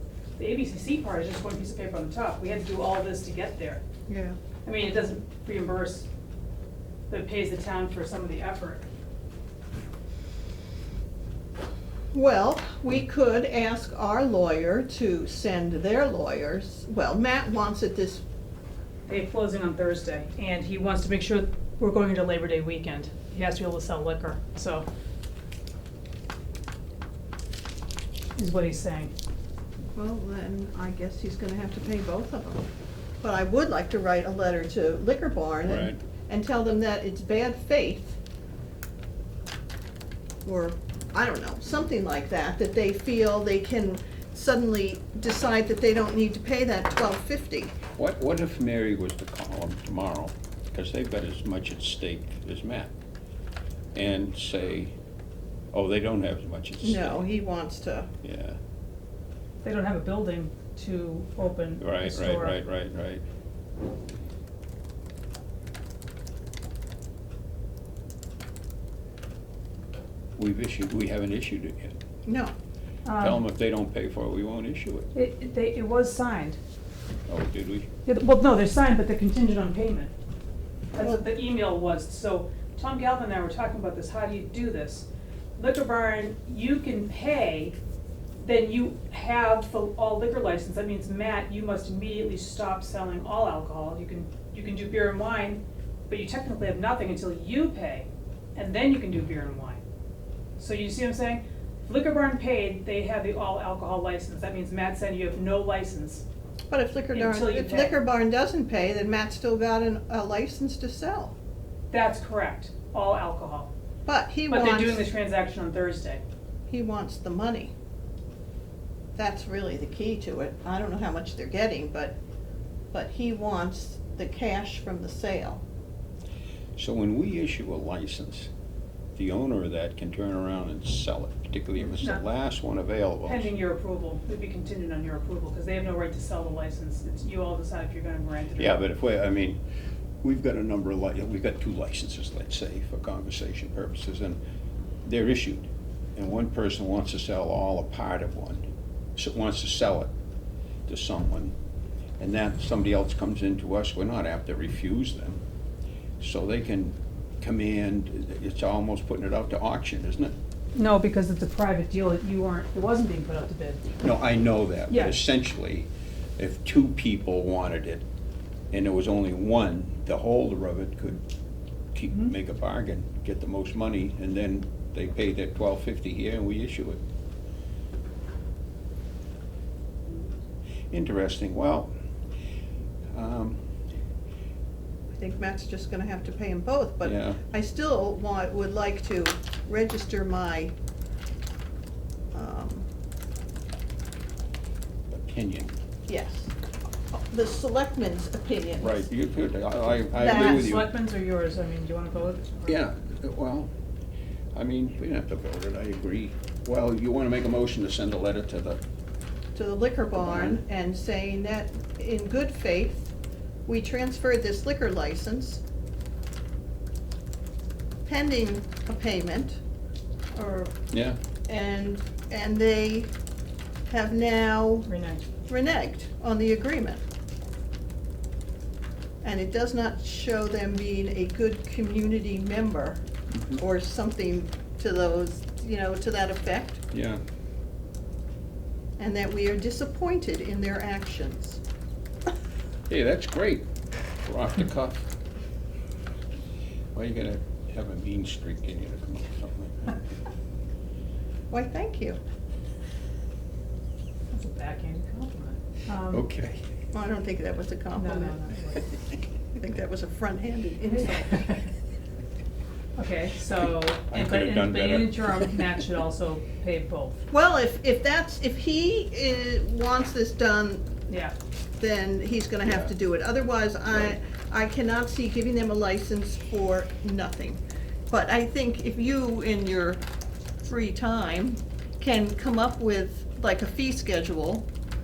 The ABCC part is just one piece of paper on the top. We had to do all this to get there. Yeah. I mean, it doesn't reimburse, but it pays the town for some of the effort. Well, we could ask our lawyer to send their lawyers, well, Matt wants it this, They have closing on Thursday, and he wants to make sure we're going into Labor Day weekend. He has to be able to sell liquor, so. Is what he's saying. well, then I guess he's gonna have to pay both of them. But I would like to write a letter to Liquor Barn Right. and, and tell them that it's bad faith. Or, I don't know, something like that, that they feel they can suddenly decide that they don't need to pay that twelve fifty. What, what if Mary was to call him tomorrow, because they've got as much at stake as Matt, and say, oh, they don't have as much at stake? No, he wants to, Yeah, They don't have a building to open the right, right, store. right, right, right. We've issued, we haven't issued it yet. no, Um, Tell them if they don't pay for it, we won't issue it. It, it- they, it was signed. Oh, did we? Yeah, Well, no, they're signed, but they're contingent on payment. That's what the email was, so Tom Galvin and I were talking about this, how do you do this? Liquor barn, you can pay, then you have the all liquor license, that means Matt, you must immediately stop selling all alcohol. You can, you can do beer and wine, but you technically have nothing until you pay, and then you can do beer and wine. So you see what I'm saying? Liquor barn paid, they have the all alcohol license, that means Matt said you have no license But if Liquor Darn, Until you if pay. Liquor Barn doesn't pay, then Matt's still got an, a license to sell. That's correct, all alcohol. But he But they're doing the wants, transaction on Thursday. he wants the money. That's really the key to it. I don't know how much they're getting, but, but he wants the cash from the sale. So when we issue a license, the owner of that can turn around and sell it, particularly if it's the No. last one available. Pending your approval, it would be contingent on your approval, because they have no right to sell the license. It's, you all decide if you're gonna grant it or Yeah, not. but if we, I mean, we've got a number of, li- we've got two licenses, let's say, for conversation purposes, and they're issued. And one person wants to sell all or part of one, so wants to sell it to someone, and that, somebody else comes into us, we're not apt to refuse them. So they can command, it's almost putting it out to auction, isn't it? No, because it's a private deal, that you weren't, it wasn't being put out to bid. No, I know that, Yeah. but essentially, if two people wanted it, and there was only one, the holder of it could keep, Mhm. make a bargain, get the most money, and then they pay that twelve fifty here and we issue it. Interesting, well, um, I think Matt's just gonna have to pay them both, but Yeah. I still want, would like to register my, um, opinion, yes, the selectmen's opinions. right, you could, I, I, I agree with you. Selectmen's or yours, I mean, do you wanna vote? Yeah, well, I mean, we don't have to vote it, I agree. Well, you wanna make a motion to send a letter to the to the liquor barn barn. and saying that in good faith, we transferred this liquor license pending a payment or, Yeah, and, and they have now Renee. reneged on the agreement. And it does not show them being a good community member Mhm. or something to those, you know, to that effect, yeah. and that we are disappointed in their actions. Hey, that's great. We're off the cuff. Why you gotta have a mean streak in you to come up with something like that? Why, thank you. That's a backhanded compliment. Um, Okay. Well, I don't think that was a No, no, compliment. no. I think that was a front-handed insult. Okay, so, I and- but could've done in, but in better. interim, Matt should also pay both, Well, if, if that's, if he uh, wants this done, yeah. then he's gonna have to Yeah. do it. Otherwise, I, Right. I cannot see giving them a license for nothing. But I think if you, in your free time, can come up with like a fee schedule